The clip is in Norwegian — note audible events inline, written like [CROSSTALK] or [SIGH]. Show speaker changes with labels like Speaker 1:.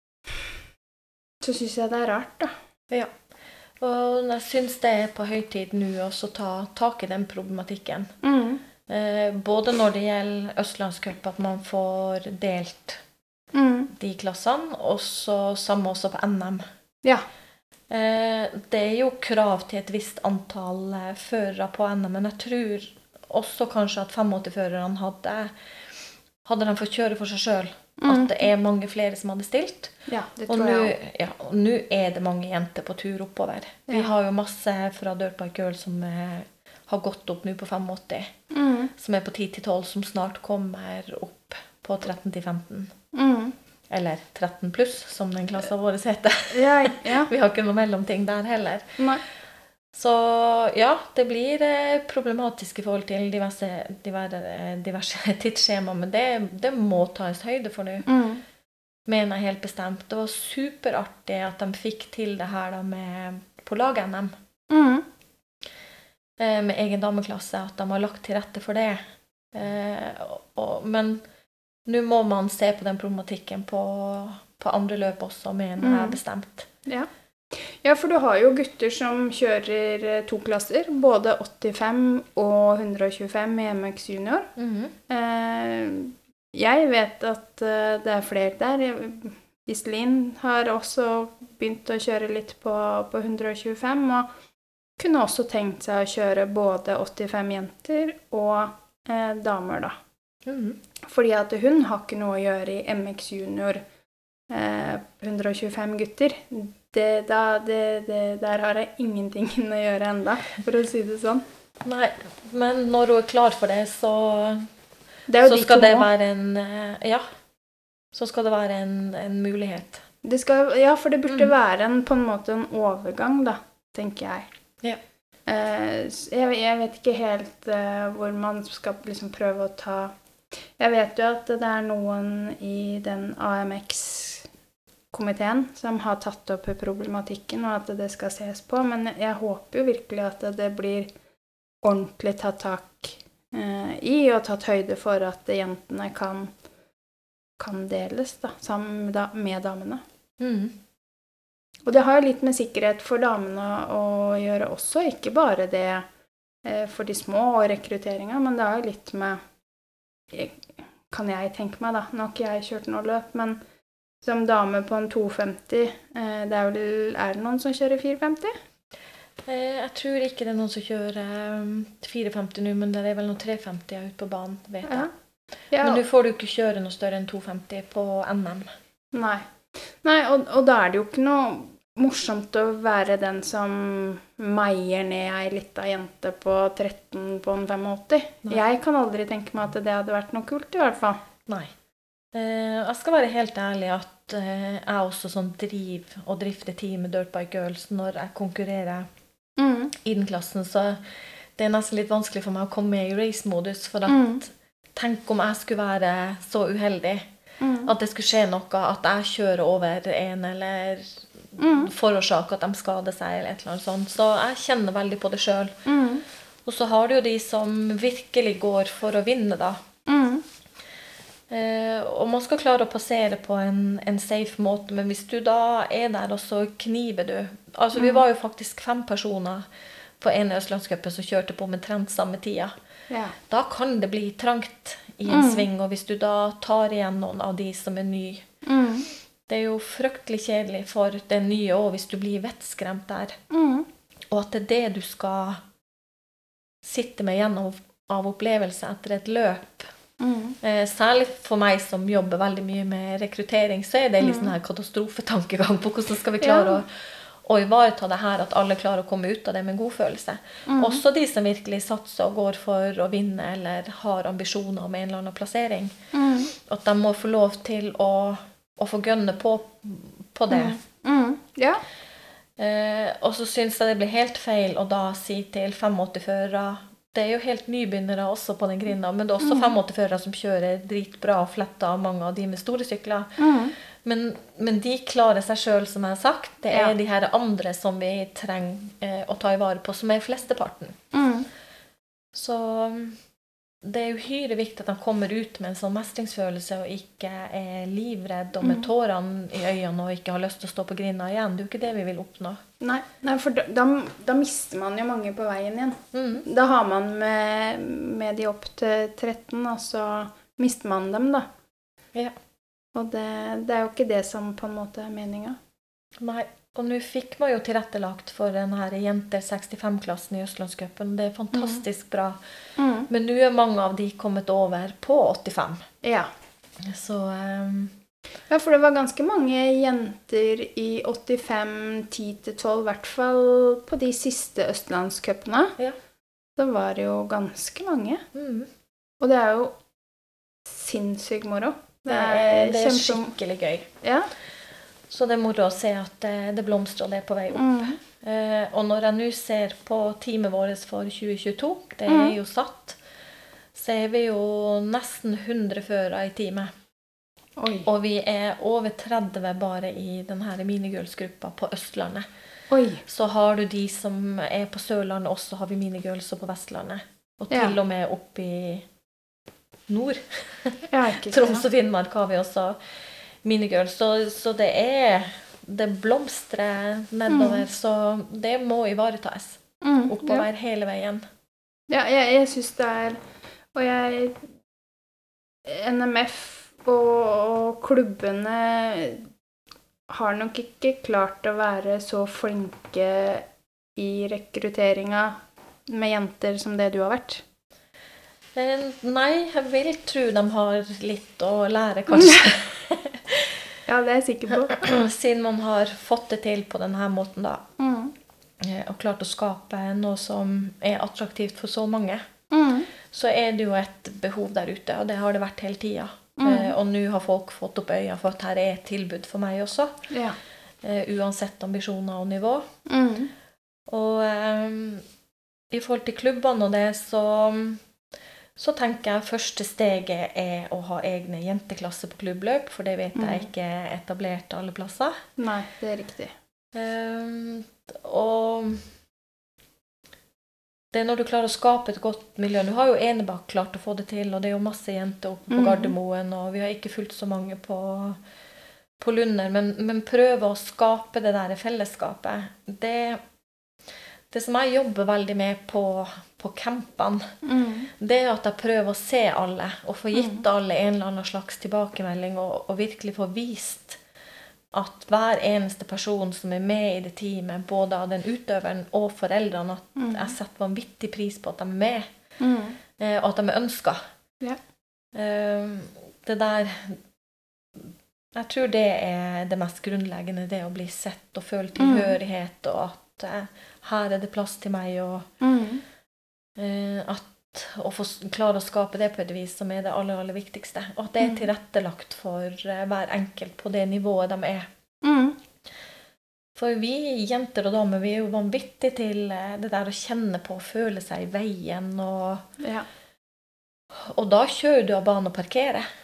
Speaker 1: så syns jeg det er rart, da.
Speaker 2: Ja. Og jeg syns det er på høy tid nå også å ta tak i den problematikken.
Speaker 1: Mm.
Speaker 2: Eh, både når det gjelder Østlandscup, at man får delt
Speaker 1: Mm.
Speaker 2: de klassene, og så samme også på NM.
Speaker 1: Ja.
Speaker 2: Eh, det er jo krav til et visst antall eh, førere på NM, men jeg tror også kanskje at 85-førerne hadde Hadde de fått kjøre for seg sjøl,
Speaker 1: Mm.
Speaker 2: at det er mange flere som hadde stilt.
Speaker 1: Ja, det
Speaker 2: Og nå
Speaker 1: jeg
Speaker 2: ja, og nå er det mange jenter på tur oppover. Vi har jo masse fra Dirtbike Girl som eh, har gått opp nå på 85,
Speaker 1: Mm.
Speaker 2: som er på 10-12, som snart kommer opp på 13-15.
Speaker 1: Mm.
Speaker 2: Eller 13 pluss, som den klassen vår heter.
Speaker 1: Ja, ja. [LAUGHS]
Speaker 2: Vi har ikke noe mellomting der heller.
Speaker 1: Nei.
Speaker 2: Så ja, det blir eh, problematisk i forhold til diverse, diverse, diverse [LAUGHS] tidsskjema, men det, det må tas høyde for nå.
Speaker 1: Mm.
Speaker 2: Mener jeg helt bestemt. Det var superartig at de fikk til det her da med på lag-NM.
Speaker 1: Mm.
Speaker 2: eh, Med egen dameklasse. At de har lagt til rette for det. Eh, og, men nå må man se på den problematikken på, på andre løp også, mener jeg
Speaker 1: Mm.
Speaker 2: bestemt.
Speaker 1: Ja. Ja, for du har jo gutter som kjører eh, to klasser, både 85 og 125 i MX junior. Eh, jeg vet at eh, det er flere der. Iselin har også begynt å kjøre litt på, på 125, og kunne også tenkt seg å kjøre både 85 jenter og eh, damer, da.
Speaker 2: Mhm.
Speaker 1: Fordi at hun har ikke noe å gjøre i MX junior eh, 125 gutter. Det, da, det, det, der har jeg ingenting [LAUGHS] å gjøre enda, for å si det sånn.
Speaker 2: Nei, men når hun er klar for det, så,
Speaker 1: Det
Speaker 2: så
Speaker 1: de
Speaker 2: skal det være en eh, Ja. Så skal det være en, en mulighet.
Speaker 1: Det skal, ja, for det burde
Speaker 2: Mm.
Speaker 1: være en, på en måte en overgang, da, tenker jeg.
Speaker 2: Ja.
Speaker 1: Eh, jeg, jeg vet ikke helt eh, hvor man skal liksom prøve å ta Jeg vet jo at det er noen i den AMX-komiteen som har tatt opp problematikken, og at det skal ses på, men jeg håper jo virkelig at det blir ordentlig tatt tak eh, i, og tatt høyde for at jentene kan, kan deles da, sammen med, da, med damene.
Speaker 2: Mm.
Speaker 1: Og det har jo litt med sikkerhet for damene å gjøre også, ikke bare det eh, for de små og rekrutteringa, men det har jo litt med Kan jeg tenke meg, da. Nå har ikke jeg kjørt noe løp, men som dame på en 250 eh, det er, vel, er det noen som kjører 450?
Speaker 2: Eh, Jeg tror ikke det er noen som kjører eh, 450 nå, men det er vel noen 350 ute på banen, vet jeg.
Speaker 1: Ja. Ja,
Speaker 2: Men nå får du ikke kjøre noe større enn 250 på NM.
Speaker 1: Nei. Nei og, og da er det jo ikke noe morsomt å være den som meier ned ei lita jente på 13 på en 85.
Speaker 2: Nei.
Speaker 1: Jeg kan aldri tenke meg at det hadde vært noe kult, i hvert fall.
Speaker 2: Nei. Eh, jeg skal være helt ærlig at eh, jeg også sånn driver og drifter teamet Dirtbike Girls når jeg konkurrerer
Speaker 1: Mm.
Speaker 2: i den klassen, så det er nesten litt vanskelig for meg å komme med i race-modus. For at
Speaker 1: Mm.
Speaker 2: tenk om jeg skulle være så uheldig
Speaker 1: Mm.
Speaker 2: at det skulle skje noe, at jeg kjører over en eller
Speaker 1: Mm.
Speaker 2: forårsaker at de skader seg eller et eller annet sånt. Så jeg kjenner veldig på det sjøl.
Speaker 1: Mm.
Speaker 2: Og så har du jo de som virkelig går for å vinne, da.
Speaker 1: Mm.
Speaker 2: Eh, og man skal klare å passere på en, en safe måte, men hvis du da er der, og så kniver du Altså, vi var jo faktisk fem personer på ene Østlandscupen som kjørte på omtrent samme tida.
Speaker 1: Ja.
Speaker 2: Da kan det bli trangt i en
Speaker 1: Mm.
Speaker 2: sving, og hvis du da tar igjen noen av de som er nye
Speaker 1: Mm.
Speaker 2: Det er jo fryktelig kjedelig for den nye òg, hvis du blir vettskremt der.
Speaker 1: Mm.
Speaker 2: Og at det er det du skal sitte med gjennom av opplevelse etter et løp.
Speaker 1: Mm.
Speaker 2: Eh, særlig for meg som jobber veldig mye med rekruttering, så er det litt sånn her katastrofetankegang på hvordan skal vi klare
Speaker 1: Ja.
Speaker 2: å, å ivareta det her, at alle klarer å komme ut av det med en god følelse.
Speaker 1: Mm.
Speaker 2: Også de som virkelig satser og går for å vinne eller har ambisjoner om en eller annen plassering.
Speaker 1: Mm.
Speaker 2: At de må få lov til å, å få gønne på, på det.
Speaker 1: Mm. Ja.
Speaker 2: Eh, og så syns jeg det blir helt feil å da si til 85-førere Det er jo helt nybegynnere også på den grinda, men det er også 85-førere som kjører dritbra og fletter, mange av de med store sykler.
Speaker 1: Mm.
Speaker 2: Men, men de klarer seg sjøl, som jeg har sagt. Det er
Speaker 1: Ja.
Speaker 2: de her andre som vi trenger eh, å ta i vare på, som er flesteparten.
Speaker 1: Mm.
Speaker 2: Så mm, det er uhyre viktig at de kommer ut med en sånn mestringsfølelse og ikke er livredd og med
Speaker 1: Mm.
Speaker 2: tårene i øynene og ikke har lyst til å stå på grinda igjen. Det er jo ikke det vi vil oppnå.
Speaker 1: Nei, nei, for da, da, da mister man jo mange på veien igjen.
Speaker 2: Mm.
Speaker 1: Da har man med, med de opp til 13, og så mister man dem, da.
Speaker 2: Ja.
Speaker 1: Og det, det er jo ikke det som på en måte er meninga.
Speaker 2: Nei. Og nå fikk man jo tilrettelagt for den her jenter 65-klassen i Østlandscupen. Det er fantastisk bra.
Speaker 1: Mm.
Speaker 2: Men nå er mange av de kommet over på 85.
Speaker 1: Ja.
Speaker 2: Så ehm,
Speaker 1: ja, for det var ganske mange jenter i 85, 10-12, i hvert fall på de siste østlandscupene.
Speaker 2: Ja.
Speaker 1: Da var det jo ganske mange.
Speaker 2: mm,
Speaker 1: Og det er jo sinnssykt moro.
Speaker 2: det, er, det er skikkelig gøy.
Speaker 1: Ja.
Speaker 2: Så det er moro å se at det, det blomstrer og det er på vei opp.
Speaker 1: Mm.
Speaker 2: Eh, og når jeg nå ser på teamet vårt for 2022, det er jo satt, så er vi jo nesten 100 førere i teamet.
Speaker 1: Oi.
Speaker 2: Og vi er over 30 bare i denne minigirls-gruppa på Østlandet.
Speaker 1: Oi.
Speaker 2: Så har du de som er på Sørlandet, også har vi minigirls på Vestlandet. Og til
Speaker 1: Ja.
Speaker 2: og med opp i nord.
Speaker 1: Ja, [LAUGHS]
Speaker 2: Troms og Finnmark har vi også minigirls. Så, så det er Det blomstrer nedover, så det må ivaretas.
Speaker 1: Mm, ja.
Speaker 2: Hele veien.
Speaker 1: Ja, jeg, jeg syns det er Og jeg NMF og, klubbene har nok ikke klart å være så flinke i rekrutteringa med jenter som det du har vært.
Speaker 2: Eh, Nei, jeg vil tro de har litt å lære, kanskje. [LAUGHS]
Speaker 1: Ja, det er jeg sikker på. [CLEARS THROAT]
Speaker 2: Siden man har fått det til på denne måten, da.
Speaker 1: Mm.
Speaker 2: eh, Og klart å skape noe som er attraktivt for så mange.
Speaker 1: Mm.
Speaker 2: Så er det jo et behov der ute, og det har det vært hele tida.
Speaker 1: Mm.
Speaker 2: Eh, Og nå har folk fått opp øya for at her er et tilbud for meg også.
Speaker 1: Ja.
Speaker 2: eh, Uansett ambisjoner og nivå.
Speaker 1: Mm.
Speaker 2: Og um, i forhold til klubbene og det, så, så tenker jeg første steget er å ha egne jenteklasser på klubbløp, for det vet jeg
Speaker 1: Mm.
Speaker 2: ikke er etablert alle plasser.
Speaker 1: Nei, det er riktig.
Speaker 2: Um, og det er når du klarer å skape et godt miljø. Nå har jo Enebakk klart å få det til, og det er jo masse jenter oppe på
Speaker 1: Mhm.
Speaker 2: Gardermoen, og vi har ikke fulgt så mange på, på Lunder, men, men prøve å skape det der fellesskapet. Det, det som jeg jobber veldig med på, på campene,
Speaker 1: Mm.
Speaker 2: det er at jeg prøver å se alle og få gitt alle en eller annen slags tilbakemelding og, og virkelig få vist at hver eneste person som er med i det teamet, både av den utøveren og foreldrene, at
Speaker 1: Mm.
Speaker 2: jeg setter vanvittig pris på at de er med,
Speaker 1: Mm.
Speaker 2: eh, og at de er ønska.
Speaker 1: Ja.
Speaker 2: Det der Jeg tror det er det mest grunnleggende, det å bli sett og føle tilhørighet, og at eh, her er det plass til meg, og
Speaker 1: Mm.
Speaker 2: eh, at å få klare å skape det på et vis som er det aller, aller viktigste. Og at det er
Speaker 1: Mm.
Speaker 2: tilrettelagt for eh, hver enkelt på det nivået de er.
Speaker 1: Mm.
Speaker 2: For vi jenter og damer vi er jo vanvittige til eh, det der å kjenne på og føle seg i veien. Og,
Speaker 1: Ja.
Speaker 2: og da kjører du av banen og parkerer.